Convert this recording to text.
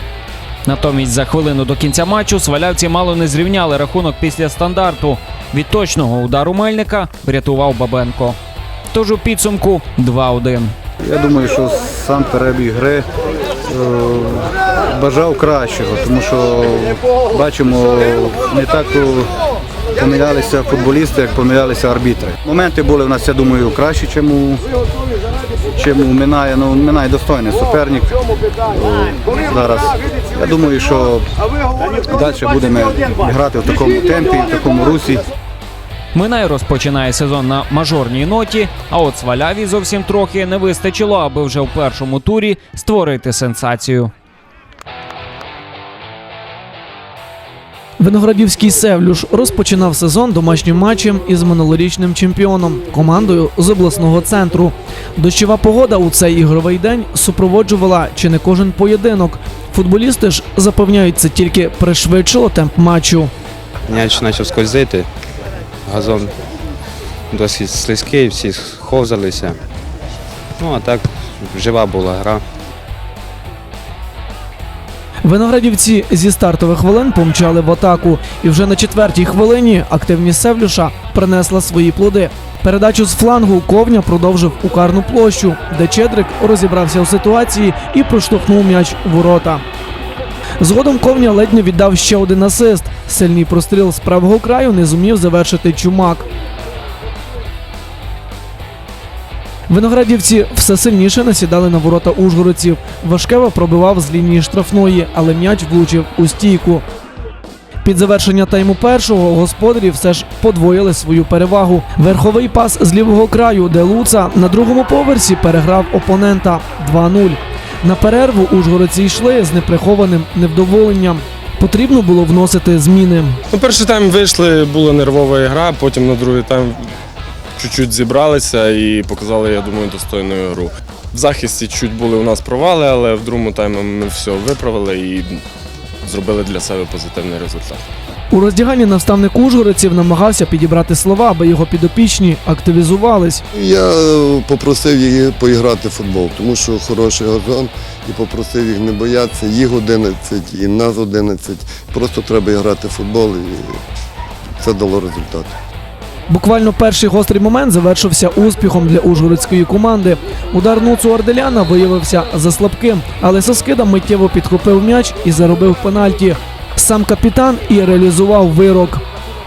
Натомість за хвилину до кінця матчу свалявці мало не зрівняли рахунок після стандарту. Від точного удару Мельника врятував Бабенко. Тож у підсумку 2-1. Я думаю, що сам перебіг гри е, бажав кращого, тому що бачимо, не так помилялися футболісти, як помилялися арбітри. Моменти були в нас, я думаю, кращі, чим у, чим у Минає. Ну, Минає достойний суперник. Е, Зараз. Я думаю, що далі будемо грати в такому темпі, в такому русі. Минай розпочинає сезон на мажорній ноті, а от Сваляві зовсім трохи не вистачило, аби вже в першому турі створити сенсацію. Виноградівський Севлюш розпочинав сезон домашнім матчем із минулорічним чемпіоном командою з обласного центру. Дощова погода у цей ігровий день супроводжувала чи не кожен поєдинок. Футболісти ж запевняють, це тільки пришвидшило темп матчу. М'яч почав скользити, газон досить слизький, всі ховзалися. Ну а так, жива була гра. Виноградівці зі стартових хвилин помчали в атаку, і вже на четвертій хвилині активність Севлюша принесла свої плоди. Передачу з флангу Ковня продовжив у карну площу, де Чедрик розібрався у ситуації і проштовхнув м'яч у ворота. Згодом Ковня ледь не віддав ще один асист. Сильний простріл з правого краю не зумів завершити чумак. Виноградівці все сильніше насідали на ворота ужгородців. Вашкева пробивав з лінії штрафної, але м'яч влучив у стійку. Під завершення тайму першого господарі все ж подвоїли свою перевагу. Верховий пас з лівого краю, де Луца на другому поверсі переграв опонента 2-0. На перерву ужгородці йшли з неприхованим невдоволенням. Потрібно було вносити зміни. Ну, перший тайм вийшли, була нервова гра, потім на другий тайм чуть-чуть зібралися і показали, я думаю, достойну гру. В захисті чуть були у нас провали, але в другому таймі ми все виправили і зробили для себе позитивний результат. У роздяганні наставник ужгородців намагався підібрати слова, аби його підопічні активізувались. Я попросив її поіграти в футбол, тому що хороший газон, і попросив їх не боятися. Їх 11 і нас 11. Просто треба грати в футбол, і це дало результат. Буквально перший гострий момент завершився успіхом для ужгородської команди. Удар Нуцу Арделяна виявився заслабким, але Соскида миттєво підхопив м'яч і заробив пенальті. Сам капітан і реалізував вирок.